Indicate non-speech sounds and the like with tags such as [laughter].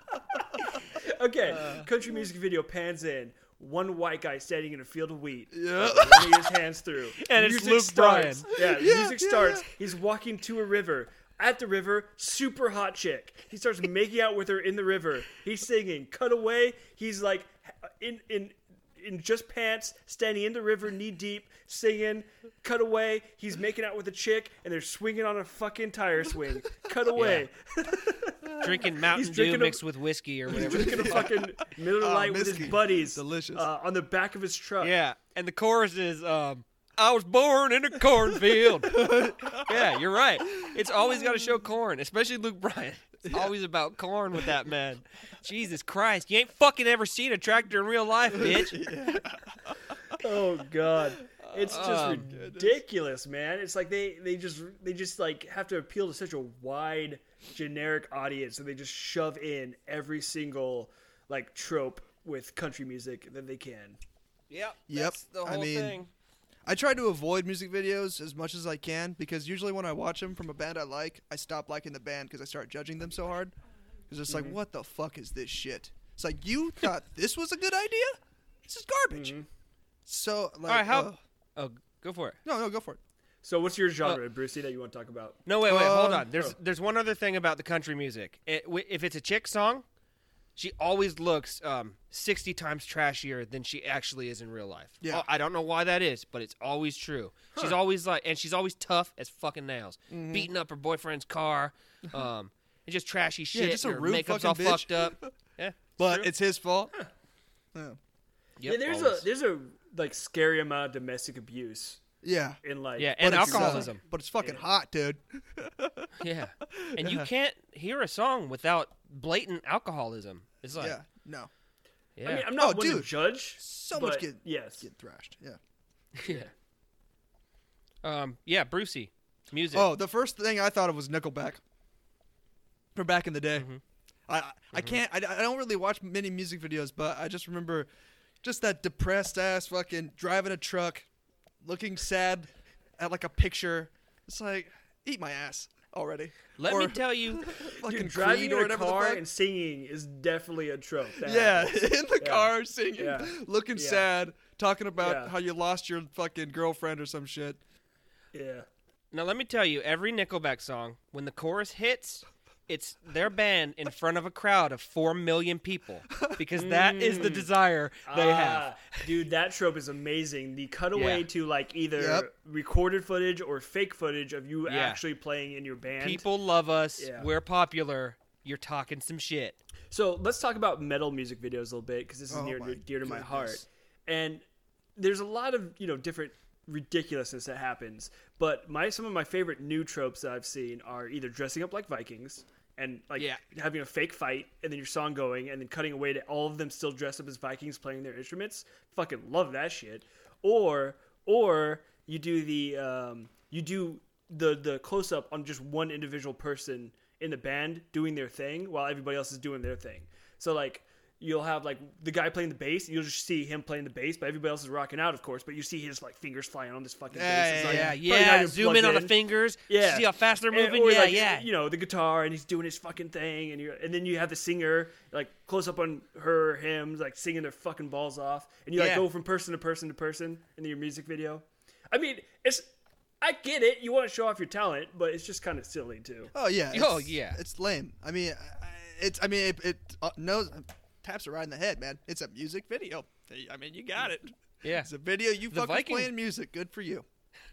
Okay, Uh. country music video pans in. One white guy standing in a field of wheat. Yeah. running his hands through, [laughs] And it's music Luke starts. Bryan. Yeah, Yeah, music yeah, starts. yeah. He's walking to a river. At the river, super hot chick. He starts making out with her in the river. He's singing. Cut away. He's like in in in just pants, standing in the river, knee deep, singing. Cut away. He's making out with a chick, and they're swinging on a fucking tire swing. Cut away. drinking Mountain Dew drinking a- mixed with whiskey or whatever. Ah, Drinking a [laughs] fucking Miller Oh, Lite with his whiskey. buddies. Delicious. Uh, on the back of his truck. yeah, and the chorus is, um, "I was born in a [laughs] cornfield." yeah, you're right. It's always got to show corn, especially Luke [laughs] Bryan. It's always about corn with that man. Jesus Christ, you ain't fucking ever seen a tractor in real life, bitch. [laughs] Oh [laughs] god. It's just Oh, ridiculous, man. It's like they they just they just like have to appeal to such a wide generic audience and they just shove in every single like trope with country music that they can. Yep. Yep, That's the I whole mean- thing. I try to avoid music videos as much as I can because usually when I watch them from a band I like, I stop liking the band because I start judging them so hard. It's just Mm-hmm. like, what the fuck is this shit? It's like you thought this was a good idea. This is garbage. So like, Mm-hmm. All right, how? uh, oh, go for it. no, no, go for it. So what's your genre, Uh, Brucey, that you want to talk about? No, wait, wait, hold Um, on. There's there's one other thing about the country music. It, w- if it's a chick song, she always looks um, sixty times trashier than she actually is in real life. Yeah. Oh, I don't know why that is, but it's always true. She's always like, and she's always tough as fucking nails, Mm-hmm. beating up her boyfriend's [laughs] car, um, and just trashy shit. just a and her rude makeup's fucking all bitch. fucked [laughs] up. Yeah, But it's his fault. yep, yeah, there's always. a there's a like scary amount of domestic abuse Yeah. in like yeah, and But it's, uh, alcoholism. but it's fucking hot, dude. [laughs] Yeah, and you can't hear a song without blatant alcoholism. It's like, yeah. No. yeah. I mean, I'm not Oh, one to dude. judge. So but much get yes. get thrashed. Yeah. Yeah. Um. Yeah, Brucey, music. Oh, the first thing I thought of was Nickelback. From back in the day, I I, I can't. I, I don't really watch many music videos, but I just remember just that depressed ass fucking driving a truck, looking sad at like a picture. It's like eat my ass already. Let me Or tell [laughs] you. fucking Dude, driving Creed in or a whatever the car fuck. and singing is definitely a trope. That [laughs] yeah, happens. in the Yeah. car singing, Yeah. looking Yeah. sad, talking about Yeah. how you lost your fucking girlfriend or some shit. yeah. Now let me tell you. Every Nickelback song, when the chorus hits, it's their band in front of a crowd of four million people because that is the desire they have. Hmm. Ah, Dude, that trope is amazing. The cutaway Yeah. to like either Yep. recorded footage or fake footage of you Yeah. actually playing in your band. People love us. Yeah. We're popular. You're talking some shit. So let's talk about metal music videos a little bit because this is Oh near my dear to my heart. goodness. And there's a lot of you know different ridiculousness that happens. But my some of my favorite new tropes that I've seen are either dressing up like Vikings and like Yeah. having a fake fight and then your song going and then cutting away to all of them still dressed up as Vikings playing their instruments. Fucking love that shit. Or or you do the um, you do the the close up on just one individual person in the band doing their thing while everybody else is doing their thing. So like you'll have like the guy playing the bass, you'll just see him playing the bass, but everybody else is rocking out, of course. But you see his like fingers flying on this fucking bass. It's, yeah, like, yeah, probably not yeah. even Zoom in, plugged on the fingers. Yeah. See how fast they're and- moving. or, yeah, like, yeah. You know, the guitar and he's doing his fucking thing, and you are and then you have the singer like close up on her, or him, like singing their fucking balls off, and you like Yeah. go from person to person to person in your music video. I mean, it's I get it. You want to show off your talent, but it's just kind of silly too. Oh yeah. Oh, it's- yeah. It's lame. I mean, I- I- it's. I mean, it, it uh, knows taps it right in the head, man. It's a music video. I mean, you got it. yeah. It's a video. You fucking Viking- playing music. Good for you.